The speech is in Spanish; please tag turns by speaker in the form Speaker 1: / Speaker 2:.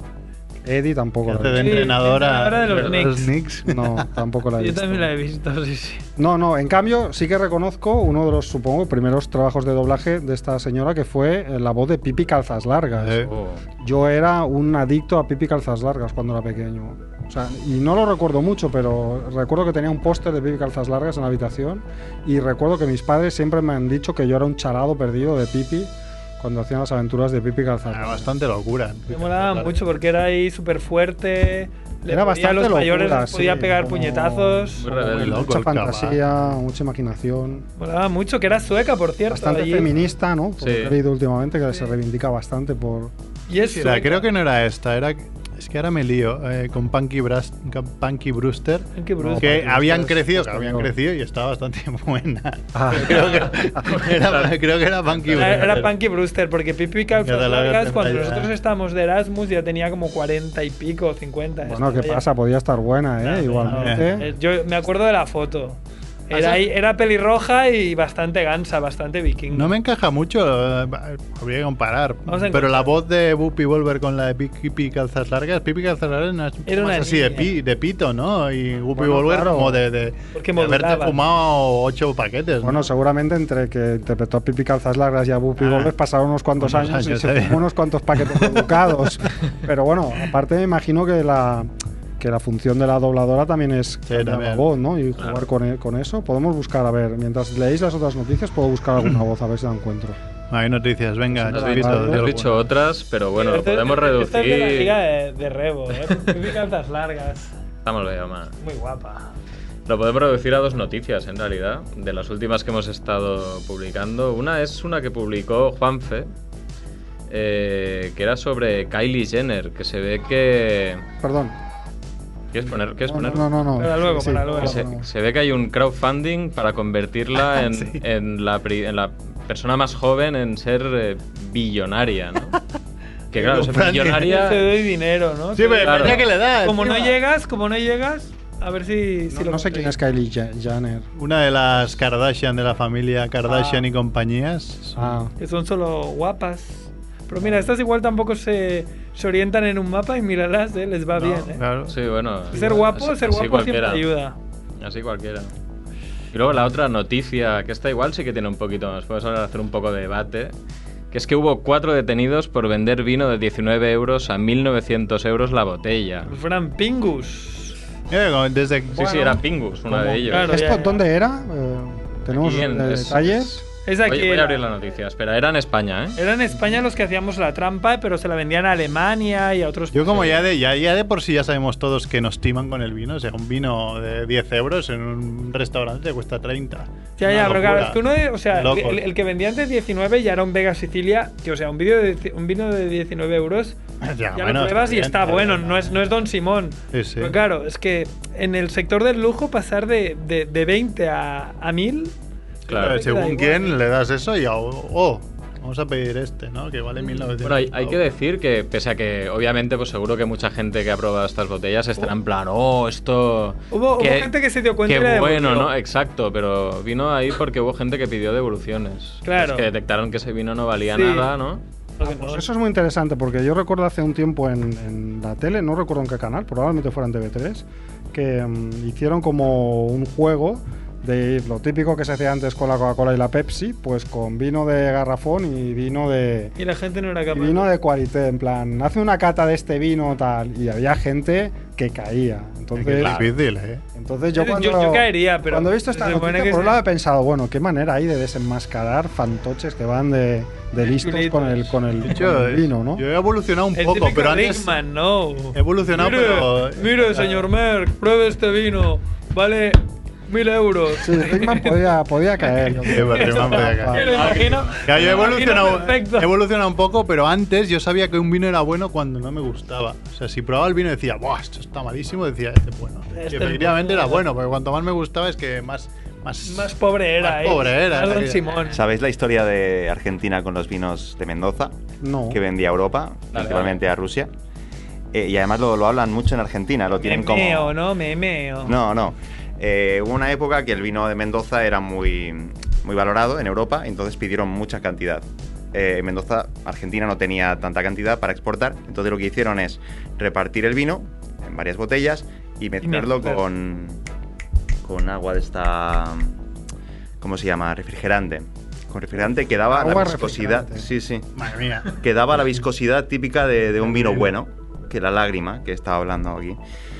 Speaker 1: Eddie tampoco
Speaker 2: que
Speaker 1: la
Speaker 2: hace
Speaker 1: he
Speaker 2: de
Speaker 3: Sí, entrenadora
Speaker 2: entrenadora
Speaker 3: de los
Speaker 2: Knicks.
Speaker 1: visto. No, tampoco la he
Speaker 3: Yo
Speaker 1: visto.
Speaker 3: también la he visto, sí, sí.
Speaker 1: No, no, en cambio sí que reconozco uno de los, supongo, primeros trabajos de doblaje de esta señora que fue eh, la voz de Pipi Calzas Largas.
Speaker 2: Eh,
Speaker 4: Oh.
Speaker 1: Yo era un adicto a Pipi Calzas Largas cuando era pequeño. O sea, y no lo recuerdo mucho, pero recuerdo que tenía un póster de Pipi Calzas Largas en la habitación y recuerdo que mis padres siempre me han dicho que yo era un charado perdido de Pipi cuando hacían las aventuras de Pipi Calzas
Speaker 2: era
Speaker 1: Largas.
Speaker 2: Ah, bastante locura.
Speaker 3: Me molaba mucho porque era ahí súper fuerte. Le podía
Speaker 1: Era
Speaker 3: a
Speaker 1: bastante
Speaker 3: los mayores,
Speaker 1: locura,
Speaker 3: les podía
Speaker 1: sí,
Speaker 3: pegar
Speaker 1: como-
Speaker 3: puñetazos.
Speaker 4: Muy rebelde.
Speaker 2: Muy loco
Speaker 1: Mucha
Speaker 2: el chaval.
Speaker 1: fantasía, mucha imaginación.
Speaker 3: Molaba mucho, que era sueca, por cierto.
Speaker 1: Bastante
Speaker 3: allí.
Speaker 1: feminista, ¿no? Por lo
Speaker 4: Sí.
Speaker 1: que he leído últimamente, que se reivindica bastante por...
Speaker 3: Y es
Speaker 2: Sí, era-
Speaker 3: sueca.
Speaker 2: creo que no era esta, era... Es que ahora me lío eh, con Punky, Bras- con Punky Brewster,
Speaker 3: Qué bruto.
Speaker 1: Punky
Speaker 2: que
Speaker 1: Brewster
Speaker 2: habían
Speaker 1: es
Speaker 2: crecido, que
Speaker 1: español.
Speaker 2: habían crecido y estaba bastante buena. creo, que, era, creo que era Punky
Speaker 3: Ah. Era,
Speaker 2: Brewster.
Speaker 3: era Punky Brewster, porque Pipi Calzas
Speaker 2: Cada larga
Speaker 3: Largas, cuando
Speaker 2: temporada.
Speaker 3: nosotros estábamos de Erasmus, ya tenía como 40 y pico, 50.
Speaker 1: Bueno, ¿qué
Speaker 3: estaba ya-
Speaker 1: pasa? Podía estar buena, ¿eh?
Speaker 3: Claro,
Speaker 1: Igualmente.
Speaker 3: Eh, Yo me acuerdo de la foto.
Speaker 2: Ah, sí.
Speaker 3: Era, ahí- era pelirroja y bastante gansa, bastante viking.
Speaker 2: No me encaja mucho, eh, habría que comparar.
Speaker 3: Vamos a
Speaker 2: Pero
Speaker 3: encontrar.
Speaker 2: la voz de Buppy Volver con la de Pipi Calzas Largas, Pipi Calzas Largas no es
Speaker 3: Era
Speaker 2: más
Speaker 3: una
Speaker 2: así de,
Speaker 3: niña.
Speaker 2: pi- de pito, ¿no? Y Buppy
Speaker 1: Bueno,
Speaker 2: Volver
Speaker 1: claro.
Speaker 2: como de, de-
Speaker 3: Porque
Speaker 2: de haberte
Speaker 3: modulaba.
Speaker 2: fumado ocho paquetes.
Speaker 3: pues
Speaker 2: ¿no?
Speaker 1: Bueno, seguramente entre que interpretó a Pipi Calzas Largas y a Bupi
Speaker 2: Ah.
Speaker 1: Gómez pasaron unos cuantos
Speaker 2: Unos
Speaker 1: años, y
Speaker 2: años,
Speaker 1: se
Speaker 2: ¿eh?
Speaker 1: fumó unos cuantos paquetes de bocados. Pero bueno, aparte me imagino que la que la función de la dobladora también es cambiar la
Speaker 2: también.
Speaker 1: voz, ¿no? Y jugar con, e, con eso. Podemos buscar, a ver, mientras leéis las otras noticias, puedo buscar alguna voz, a ver si la encuentro.
Speaker 2: Hay noticias, venga,
Speaker 4: Has
Speaker 1: Vale,
Speaker 2: Chivito,
Speaker 1: vale.
Speaker 2: di
Speaker 4: Has
Speaker 1: Pero
Speaker 4: dicho
Speaker 2: alguna.
Speaker 4: otras, pero bueno,
Speaker 3: Esto-
Speaker 4: podemos
Speaker 3: Esta Este es de la liga
Speaker 4: reducir.
Speaker 3: de, de rebo, ¿eh? Pipi Calzas Largas.
Speaker 4: Estamos bien, mamá.
Speaker 3: Muy guapa.
Speaker 4: Lo podemos reducir a dos noticias, en realidad, de las últimas que hemos estado publicando. Una es una que publicó Juanfe, eh, que era sobre Kylie Jenner, que se ve que...
Speaker 1: Perdón.
Speaker 4: ¿Quieres poner? ¿Quieres
Speaker 1: No, no,
Speaker 4: poner?
Speaker 1: no, no, no.
Speaker 3: Para luego, para
Speaker 4: Que
Speaker 3: luego.
Speaker 4: se, se ve que hay un crowdfunding para
Speaker 3: Ah,
Speaker 4: convertirla en, en la, pri- en la persona más joven en ser eh, billonaria, ¿no? Que claro, ser
Speaker 2: Crowdfunding.
Speaker 3: Yo te
Speaker 4: billonaria...
Speaker 3: doy dinero, ¿no? Te
Speaker 2: Sí, pero
Speaker 3: doy-
Speaker 4: Claro.
Speaker 2: depende que le das.
Speaker 3: Como no
Speaker 2: tío.
Speaker 3: llegas, como no llegas, a ver si, si
Speaker 1: No,
Speaker 3: lo
Speaker 1: no sé quién es Kylie Ja- Jenner.
Speaker 2: Una de las Kardashian de la familia Kardashian
Speaker 3: Ah.
Speaker 2: y compañías.
Speaker 1: Ah,
Speaker 3: que son solo guapas. Pero mira, estas igual tampoco se, se orientan en un mapa y míralas, ¿eh? les va
Speaker 2: No,
Speaker 3: bien. ¿eh?
Speaker 2: Ah, claro.
Speaker 4: Sí, bueno.
Speaker 3: Ser guapo,
Speaker 4: así-
Speaker 3: ser
Speaker 4: así
Speaker 3: guapo siempre
Speaker 4: cualquiera.
Speaker 3: ayuda.
Speaker 4: Así cualquiera. Y luego la otra noticia, que está igual sí que tiene un poquito más, podemos ahora hacer un poco de debate, que es que hubo cuatro detenidos por vender vino de 19 euros a 1.900 euros la botella.
Speaker 3: Pues fueran pingus.
Speaker 2: Mira, como Desde
Speaker 4: Sí, sí, era Pingus, uno de ellos.
Speaker 3: Claro,
Speaker 1: ¿Esto
Speaker 3: ya, ya.
Speaker 1: dónde era? Eh, ¿Tenemos
Speaker 4: Aquí en-
Speaker 1: eh,
Speaker 4: es-
Speaker 1: detalles?
Speaker 3: Es
Speaker 4: Oye,
Speaker 3: aquí.
Speaker 4: voy a abrir la noticia. Espera, era en España, ¿eh?
Speaker 3: Eran en España los que hacíamos la trampa, pero se la vendían a Alemania y a otros
Speaker 2: Yo como
Speaker 3: países.
Speaker 2: ya de, ya, ya de por sí ya sabemos todos que nos timan con el vino, o sea, un vino de 10 euros en un restaurante te cuesta 30.
Speaker 3: Ya,
Speaker 2: Una
Speaker 3: ya, pero claro,
Speaker 2: locura.
Speaker 3: es que uno de, o sea,
Speaker 2: Loco.
Speaker 3: el, el que vendía antes 19 ya era un Vega Sicilia, que o sea, un, vídeo de, un vino de 19 euros,
Speaker 2: Ya,
Speaker 3: ya
Speaker 2: bueno,
Speaker 3: lo pruebas y
Speaker 2: bien,
Speaker 3: está
Speaker 2: ya,
Speaker 3: bueno,
Speaker 2: ya.
Speaker 3: no es, no es Don Simón.
Speaker 2: Sí, sí.
Speaker 3: Pero claro, es que en el sector del lujo pasar de, de, de 20 a, a 1000,
Speaker 4: Claro.
Speaker 2: Pero según
Speaker 3: igual.
Speaker 2: quién le das eso y oh, oh, vamos a pedir este, ¿no? Que
Speaker 3: Mm.
Speaker 2: vale 1900.
Speaker 4: Bueno, hay, hay que decir que, pese a que, obviamente, pues seguro que mucha gente que ha probado estas botellas estará en plan, oh, esto...
Speaker 3: Hubo- hubo gente que se dio cuenta
Speaker 4: Qué
Speaker 3: y la
Speaker 4: bueno,
Speaker 3: devolvió".
Speaker 4: ¿no? Exacto, pero vino ahí porque hubo gente que pidió devoluciones.
Speaker 3: Claro.
Speaker 4: Es que detectaron que ese vino no valía
Speaker 3: Sí.
Speaker 4: nada, ¿no?
Speaker 3: lo que
Speaker 1: Pues
Speaker 3: no-
Speaker 1: eso es muy interesante porque yo recuerdo hace un tiempo en, en la tele, no recuerdo en qué canal, probablemente fuera en TV3, que mm, hicieron como un juego de ir lo típico que se hacía antes con la Coca-Cola y la Pepsi, pues con vino de garrafón y vino de
Speaker 3: Y la gente no era
Speaker 1: y
Speaker 3: capaz.
Speaker 1: vino de cualité, en plan, hace una cata de este vino tal y había gente que caía.
Speaker 2: Es
Speaker 1: Entonces,
Speaker 2: que es difícil, ¿eh?
Speaker 1: entonces yo
Speaker 3: Yo-
Speaker 1: cuando
Speaker 3: yo caería, pero
Speaker 1: cuando he visto esta
Speaker 3: se supone
Speaker 1: noticia,
Speaker 3: que
Speaker 1: por un
Speaker 3: se-
Speaker 1: lado he pensado, bueno, qué manera hay de desenmascarar fantoches que van de, de listos con el con el,
Speaker 2: De
Speaker 1: con
Speaker 2: hecho,
Speaker 1: el vino, ¿no?
Speaker 2: eh. Yo he evolucionado un
Speaker 3: El
Speaker 2: poco,
Speaker 3: típico
Speaker 2: pero antes
Speaker 3: Rickman, no.
Speaker 2: he evolucionado,
Speaker 3: Mire,
Speaker 2: pero eh,
Speaker 3: mire, señor Merck, pruebe este vino. Vale Mil euros.
Speaker 1: Sí, Rickman podía, podía caer. yo creo.
Speaker 2: Rickman podía caer.
Speaker 3: Me lo imagino.
Speaker 2: Ya, yo he
Speaker 3: me lo imagino
Speaker 2: Ah, evolucionado,
Speaker 3: perfecto.
Speaker 2: he evolucionado un poco, pero antes yo sabía que un vino era bueno cuando no me gustaba. O sea, si probaba el vino y decía, ¡buah, esto está malísimo! Decía, este es bueno.
Speaker 3: Este es
Speaker 2: y efectivamente era
Speaker 3: bueno.
Speaker 2: bueno, porque cuanto más me gustaba es que más. Más,
Speaker 3: Más pobre era,
Speaker 2: más
Speaker 3: ¿eh?
Speaker 2: pobre era.
Speaker 3: Más Don
Speaker 2: aquello.
Speaker 3: Simón.
Speaker 5: ¿Sabéis la historia de Argentina con los vinos de Mendoza?
Speaker 1: No.
Speaker 5: Que vendía a Europa, principalmente a Rusia. Eh, y además lo, lo hablan mucho en Argentina, lo tienen como.
Speaker 3: Memeo, ¿no? Memeo.
Speaker 5: No, no. Eh, hubo una época que el vino de Mendoza era muy, muy valorado en Europa, entonces pidieron mucha cantidad. Eh, en Mendoza, Argentina no tenía tanta cantidad para exportar, entonces lo que hicieron es repartir el vino en varias botellas y mezclarlo
Speaker 3: mezclar.
Speaker 5: con, con agua de esta... ¿Cómo se llama? Refrigerante. Con refrigerante que daba la
Speaker 1: Agua
Speaker 5: viscosidad.
Speaker 1: refrigerante.
Speaker 5: Sí, sí.
Speaker 2: Madre mía.
Speaker 5: Que daba la viscosidad típica de, de un vino bueno, que la lágrima que estaba hablando aquí.